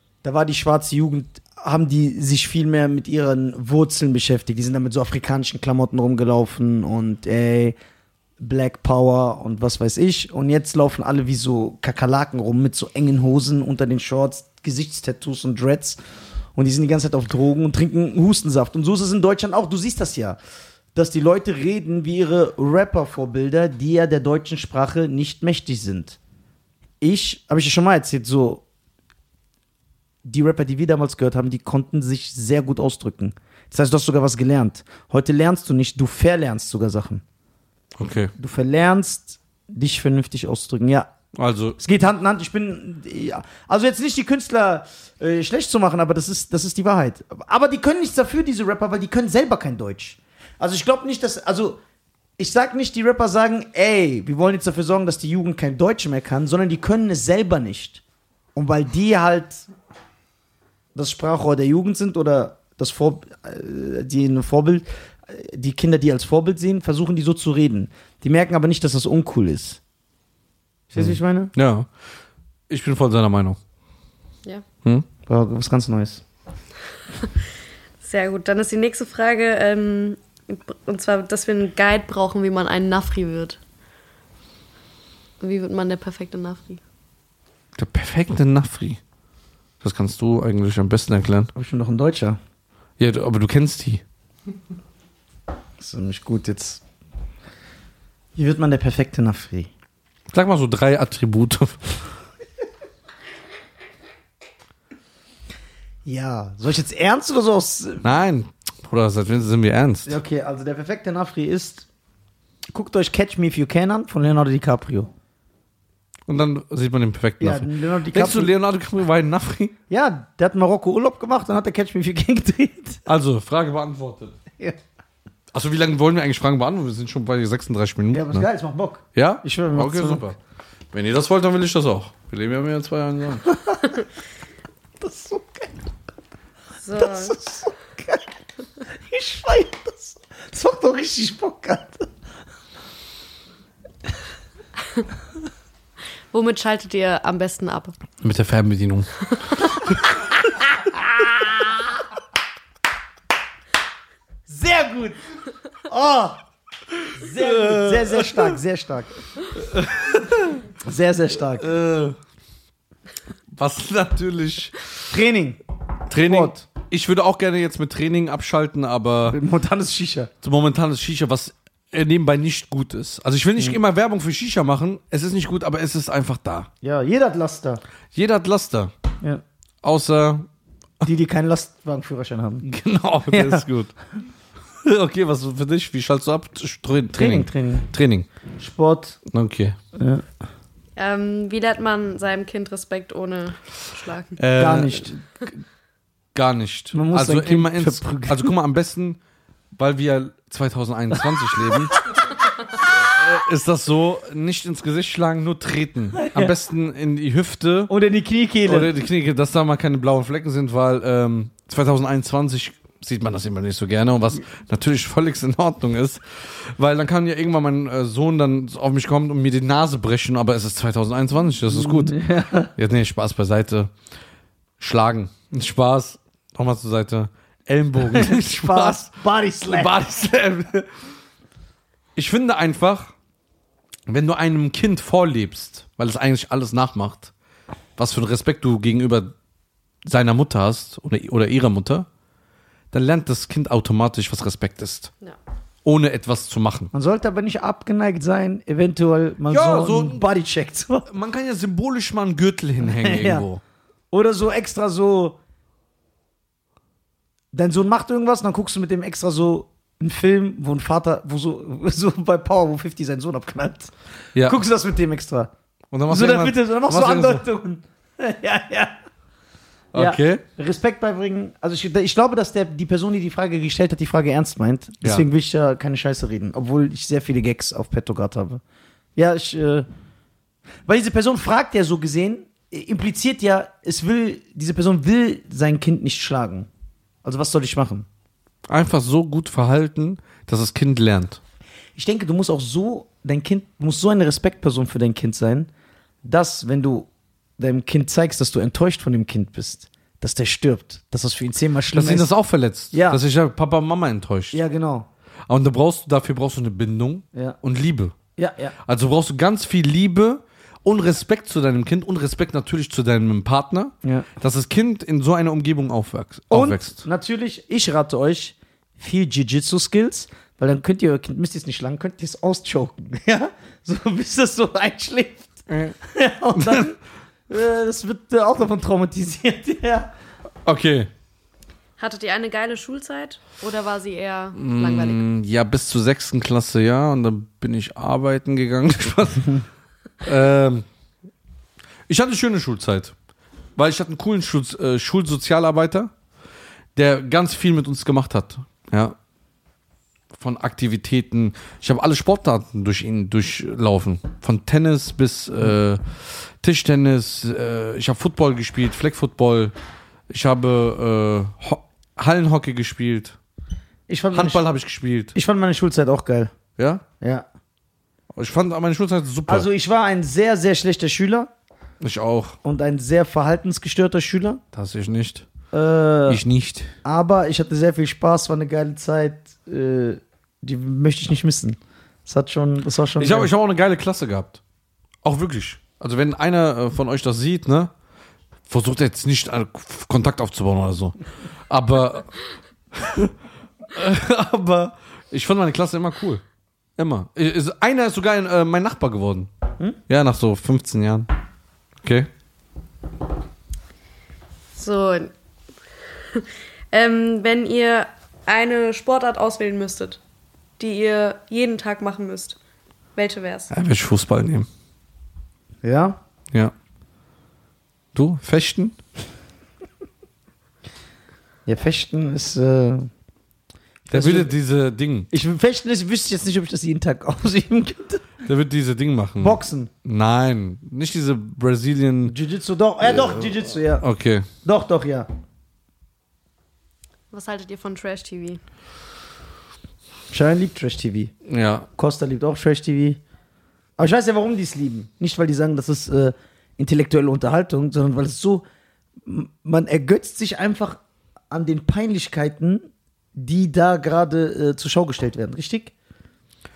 Da war die schwarze Jugend, haben die sich viel mehr mit ihren Wurzeln beschäftigt. Die sind dann mit so afrikanischen Klamotten rumgelaufen und ey, Black Power und was weiß ich. Und jetzt laufen alle wie so Kakerlaken rum mit so engen Hosen unter den Shorts, Gesichtstattoos und Dreads. Und die sind die ganze Zeit auf Drogen und trinken Hustensaft. Und so ist es in Deutschland auch. Du siehst das ja. Dass die Leute reden wie ihre Rapper-Vorbilder, die ja der deutschen Sprache nicht mächtig sind. Ich, habe ich ja schon mal erzählt, so, die Rapper, die wir damals gehört haben, die konnten sich sehr gut ausdrücken. Das heißt, du hast sogar was gelernt. Heute lernst du nicht, du verlernst sogar Sachen Okay, du verlernst, dich vernünftig auszudrücken. Ja, also, es geht Hand in Hand. Ich bin, ja. Also jetzt nicht die Künstler äh, schlecht zu machen, aber das ist, das ist die Wahrheit. Aber die können nichts dafür, diese Rapper, weil die können selber kein Deutsch. Also ich glaube nicht, dass, also ich sag nicht, die Rapper sagen, ey, wir wollen jetzt dafür sorgen, dass die Jugend kein Deutsch mehr kann, sondern die können es selber nicht. Und weil die halt das Sprachrohr der Jugend sind oder das Vor äh, die ein Vorbild, äh, die Kinder, die als Vorbild sehen, versuchen die so zu reden. Die merken aber nicht, dass das uncool ist. Verstehst du, wie ich meine? ja. Ich bin voll seiner Meinung. Ja. War was ganz Neues. Sehr gut. Dann ist die nächste Frage, ähm, und zwar, dass wir einen Guide brauchen, wie man ein Nafri wird. Wie wird man der perfekte Nafri? Der perfekte Nafri. Das kannst du eigentlich am besten erklären. Aber ich bin doch ein Deutscher. Ja, du- aber du kennst die. Ist doch nicht gut jetzt. Wie wird man der perfekte Nafri? Sag mal so drei Attribute. Ja. Soll ich jetzt ernst oder so aus. Nein, Bruder, seit wann sind wir ernst? Ja, Okay, also der perfekte Nafri ist. Guckt euch Catch Me If You Can an von Leonardo DiCaprio. Und dann sieht man den perfekten Ja, Nafri. Leonardo Denkst du, DiCaprio. Leonardo DiCaprio war ein Nafri? Ja, der hat in Marokko Urlaub gemacht, dann hat er Catch Me If You Can gedreht. Also, Frage beantwortet. Ja, Also, wie lange wollen wir eigentlich Fragen beantworten? Wir sind schon bei 36 Minuten. ja aber ist ne? geil, es macht Bock. ja? Ich schwöre, wir machen's Okay, zusammen. super. Wenn ihr das wollt, dann will ich das auch. Wir leben ja mehr als zwei Jahre zusammen. Das ist so geil. So. Das ist so geil. Ich feier das. Das macht doch richtig Bock, Alter. Womit schaltet ihr am besten ab? Mit der Fernbedienung. Sehr gut. Oh. Sehr, gut. sehr, sehr stark, sehr stark. Sehr, sehr stark. Äh, Was natürlich. Training. Training. Sport. Ich würde auch gerne jetzt mit Training abschalten, aber Momentanes Shisha. so momentan ist Shisha, was äh, nebenbei nicht gut ist. Also ich will Mhm. nicht immer Werbung für Shisha machen. Es ist nicht gut, aber es ist einfach da. Ja, jeder hat Laster. Jeder hat Laster. Ja. Außer, Die, die keinen Lastwagenführerschein haben. genau, der Ja. ist gut. okay, was für dich? Wie schaltest du ab? Tra Training. Training. Training. Sport. Okay. Ja. Ähm, wie lernt man seinem Kind Respekt ohne Schlagen? Äh, Gar nicht. Gar nicht. Man muss also sein Kind immer ins, verprügeln. Also guck mal, am besten, weil wir 2021 leben, äh, ist das so, nicht ins Gesicht schlagen, nur treten. Am besten in die Hüfte Oder die Kniekehle. oder die Knie, dass da mal keine blauen Flecken sind, weil ähm, 2021 sieht man das immer nicht so gerne und was natürlich völlig in Ordnung ist, weil dann kann ja irgendwann mein äh, Sohn dann auf mich kommen und mir die Nase brechen, aber es ist 2021, das ist gut. Jetzt nee, Spaß beiseite. Schlagen, Spaß, nochmal zur Seite. Ellenbogen, Spaß. Spaß. Body Slam. Body Slam. Ich finde einfach, wenn du einem Kind vorlebst, weil es eigentlich alles nachmacht, was für einen Respekt du gegenüber seiner Mutter hast oder, oder ihrer Mutter, dann lernt das Kind automatisch, was Respekt ist, Ja. ohne etwas zu machen. Man sollte aber nicht abgeneigt sein, eventuell mal Ja, so so einen ein- Bodycheck zu machen. Man kann ja symbolisch mal einen Gürtel hinhängen Ja. irgendwo. Oder so extra so. Dein Sohn macht irgendwas, dann guckst du mit dem extra so einen Film, wo ein Vater, wo so, so bei Power, wo 50 seinen Sohn abknallt. Ja. Guckst du das mit dem extra? Und dann machst so, du dann irgendwann- bitte, dann machst du machst irgendwann Andeutungen. ja, ja. so- Okay. Ja, Respekt beibringen. Also ich, ich glaube, dass der, die Person, die die Frage gestellt hat, die Frage ernst meint. Deswegen will ich da keine Scheiße reden, obwohl ich sehr viele Gags auf Petto gehabt habe. Ja, ich, äh, weil diese Person fragt ja so gesehen, äh, impliziert ja, es will, diese Person will sein Kind nicht schlagen. Also was soll ich machen? Einfach so gut verhalten, dass das Kind lernt. Ich denke, du musst auch so, dein Kind, du musst so eine Respektperson für dein Kind sein, dass, wenn du deinem Kind zeigst, dass du enttäuscht von dem Kind bist, dass der stirbt, dass das für ihn zehnmal schlimmer Dass ihn ist. das auch verletzt. Ja. Dass sich ja Papa und Mama enttäuscht. ja, genau. Und da brauchst du, dafür brauchst du eine Bindung Ja. und Liebe. Ja, ja. Also brauchst du ganz viel Liebe und Respekt zu deinem Kind und Respekt natürlich zu deinem Partner, Ja. dass das Kind in so einer Umgebung aufwächst. Und aufwächst. natürlich, ich rate euch viel Jiu-Jitsu-Skills, weil dann könnt ihr euer Kind, müsst ihr es nicht schlagen, könnt ihr es auschoken. Ja? So, bis das so einschläft. Ja, und dann, äh, das wird äh, auch davon traumatisiert. Ja. Okay. Hattet ihr eine geile Schulzeit oder war sie eher langweilig? Mm, Ja, bis zur sechsten Klasse, ja. Und dann bin ich arbeiten gegangen. Spaß. ähm, ich hatte eine schöne Schulzeit. Weil ich hatte einen coolen Schul äh, Schulsozialarbeiter, der ganz viel mit uns gemacht hat. Ja. Von Aktivitäten. Ich habe alle Sportarten durch ihn durchlaufen. Von Tennis bis äh, Tischtennis. Äh, ich habe Football gespielt, Flag Football. Ich habe äh, Ho Hallenhockey gespielt. Ich, fand meine, Handball Sch- habe ich gespielt. ich fand meine Schulzeit auch geil. Ja? Ja. Ich fand meine Schulzeit super. Also, Also- ich war ein sehr, sehr schlechter Schüler. Ich auch. und ein sehr verhaltensgestörter Schüler. Das ich nicht. Äh, Ich nicht. aber ich hatte sehr viel Spaß, war eine geile Zeit. Äh, die möchte ich nicht missen. Das hat schon, das war schon. Ich habe geil. ich hab auch eine geile Klasse gehabt. Auch wirklich. Also, wenn einer äh, von euch das sieht, ne, versucht jetzt nicht äh, Kontakt aufzubauen oder so. Aber. aber ich fand meine Klasse immer cool. Immer. Ich- Ist, einer ist sogar äh, mein Nachbar geworden. Ja, nach so 15 Jahren. Okay. So. ähm, wenn ihr eine Sportart auswählen müsstet, die ihr jeden Tag machen müsst, welche wär's? Ja, will ich Fußball nehmen. ja. Ja. Du, Fechten? Ja, Fechten ist. Äh, Der Das würde wird- diese Ding. ich Fechten ist, wüsste ich jetzt nicht, ob ich das jeden Tag ausüben könnte. Der wird diese Ding machen. Boxen. Nein, nicht diese Brazilian. Jiu-Jitsu, doch. Ja, Oh. doch, Jiu-Jitsu, ja. Okay. Doch, doch, ja. Was haltet ihr von Trash TV? Schein liebt Trash-TV. Ja. Costa liebt auch Trash-TV. Aber ich weiß ja, warum die es lieben. Nicht, weil die sagen, das ist äh, intellektuelle Unterhaltung, sondern weil es so, m- man ergötzt sich einfach an den Peinlichkeiten, die da gerade äh, zur Schau gestellt werden, richtig?